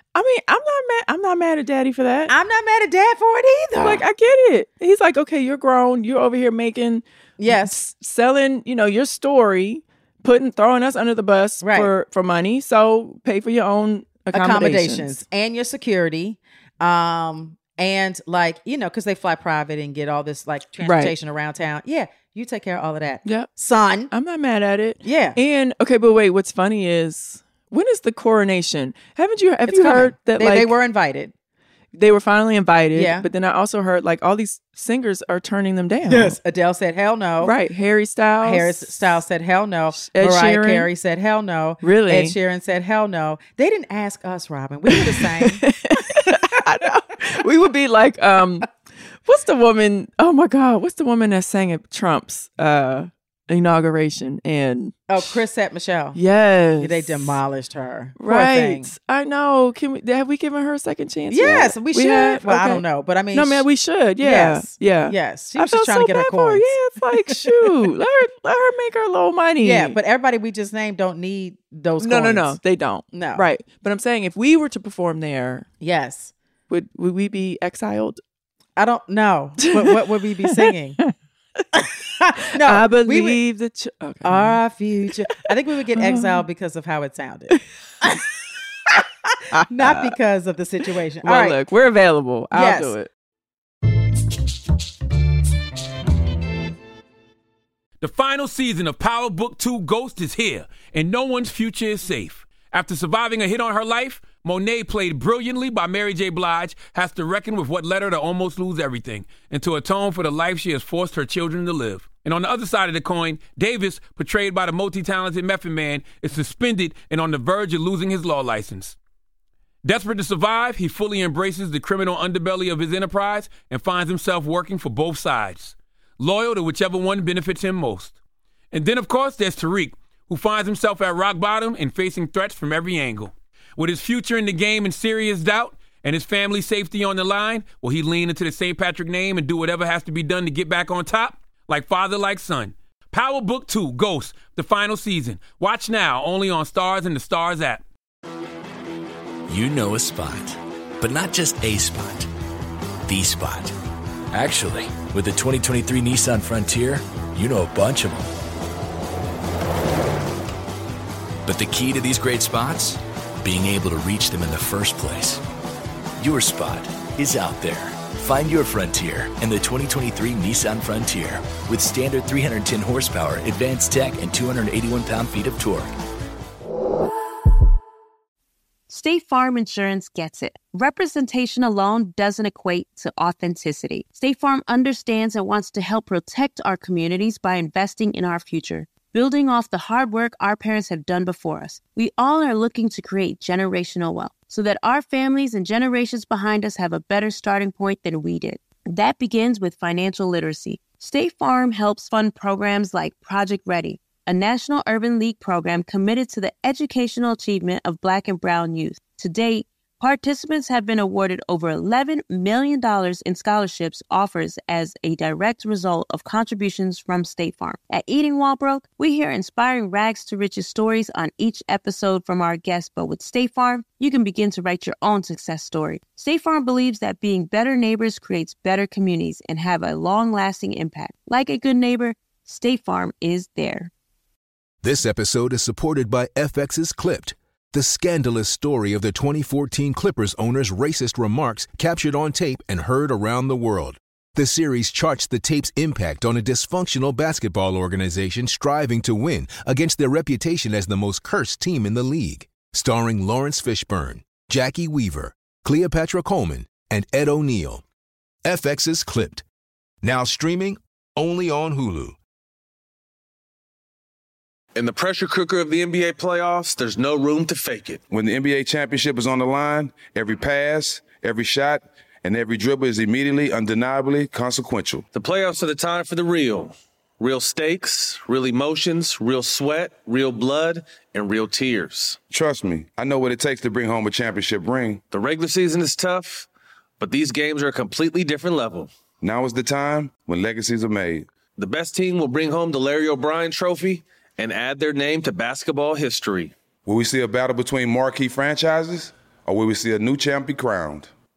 I mean, I'm not mad I'm not mad at daddy for that. I'm not mad at dad for it either. like I get it. He's like, okay, you're grown. You're over here making, Yes. s- selling. You know your story, putting throwing us under the bus Right. for for money. So pay for your own accommodations. accommodations and your security um and like you know because they fly private and get all this like transportation around town yeah you take care of all of that Yep. son I'm not mad at it. Yeah. And okay, but wait, what's funny is when is the coronation? Haven't you have It's you coming. heard that they, like they were invited they were finally invited. Yeah. But then I also heard like all these singers are turning them down. Yes, Adele said hell no. Right. Harry Styles. Harry Styles said hell no. Ed Mariah Sheeran. Carey said hell no. Really? Ed Sheeran said hell no. They didn't ask us, Robin. We were the same. we would be like, um, what's the woman? Oh my God, what's the woman that sang at Trump's uh, inauguration? And oh, Chrisette Michelle. Yes. They demolished her. Poor right, thing. I know. Can we have we given her a second chance? yet? Yes, we should. have? Well, I Okay. don't know, but I mean, no, sh- man, we should. Yeah, Yes. yeah, Yes. She I was just felt trying to so get her bad for coins. Yeah, it's like shoot, let her let her make her little money. Yeah, but everybody we just named don't need those. no, no, no, coins. they don't. No. right. But I'm saying if we were to perform there, Yes. would would we be exiled? I don't know. what, what would we be singing? no, I we would- believe the ch- okay. Our future. I think we would get exiled because of how it sounded. Not because of the situation. Well, All right. look, we're available. I'll Yes. do it. The final season of Power Book 2 Ghost is here, and no one's future is safe. After surviving a hit on her life, Monet, played brilliantly by Mary J. Blige, has to reckon with what led her to almost lose everything and to atone for the life she has forced her children to live. And on the other side of the coin, Davis, portrayed by the multi talented Method Man, is suspended and on the verge of losing his law license. Desperate to survive, he fully embraces the criminal underbelly of his enterprise and finds himself working for both sides, loyal to whichever one benefits him most. And then, of course, there's Tariq, who finds himself at rock bottom and facing threats from every angle. With his future in the game in serious doubt and his family's safety on the line, will he lean into the St. Patrick name and do whatever has to be done to get back on top? Like father, like son. Power Book 2 Ghost, the final season. Watch now, only on Stars and the Stars app. You know a spot, but not just a spot, the spot. Actually, with the 2023 Nissan Frontier, you know a bunch of them. But the key to these great spots? Being able to reach them in the first place. Your spot is out there. Find your frontier in the 2023 Nissan Frontier with standard 310 horsepower, advanced tech, and 281 pound feet of torque. State Farm Insurance gets it. Representation alone doesn't equate to authenticity. State Farm understands and wants to help protect our communities by investing in our future, building off the hard work our parents have done before us. We all are looking to create generational wealth so that our families and generations behind us have a better starting point than we did. That begins with financial literacy. State Farm helps fund programs like Project Ready a National Urban League program committed to the educational achievement of Black and Brown youth. To date, participants have been awarded over $11 million in scholarships offers as a direct result of contributions from State Farm. At Eating Walbrook, we hear inspiring rags to riches stories on each episode from our guests, but with State Farm, you can begin to write your own success story. State Farm believes that being better neighbors creates better communities and have a long-lasting impact. Like a good neighbor, State Farm is there. This episode is supported by FX's Clipped, the scandalous story of the 2014 Clippers owner's racist remarks captured on tape and heard around the world. The series charts the tape's impact on a dysfunctional basketball organization striving to win against their reputation as the most cursed team in the league. Starring Lawrence Fishburne, Jackie Weaver, Cleopatra Coleman, and Ed O'Neill. FX's Clipped. Now streaming only on Hulu. In the pressure cooker of the NBA playoffs, there's no room to fake it. When the NBA championship is on the line, every pass, every shot, and every dribble is immediately, undeniably consequential. The playoffs are the time for the real. Real stakes, real emotions, real sweat, real blood, and real tears. Trust me, I know what it takes to bring home a championship ring. The regular season is tough, but these games are a completely different level. Now is the time when legacies are made. The best team will bring home the Larry O'Brien trophy and add their name to basketball history. Will we see a battle between marquee franchises, or will we see a new champ be crowned?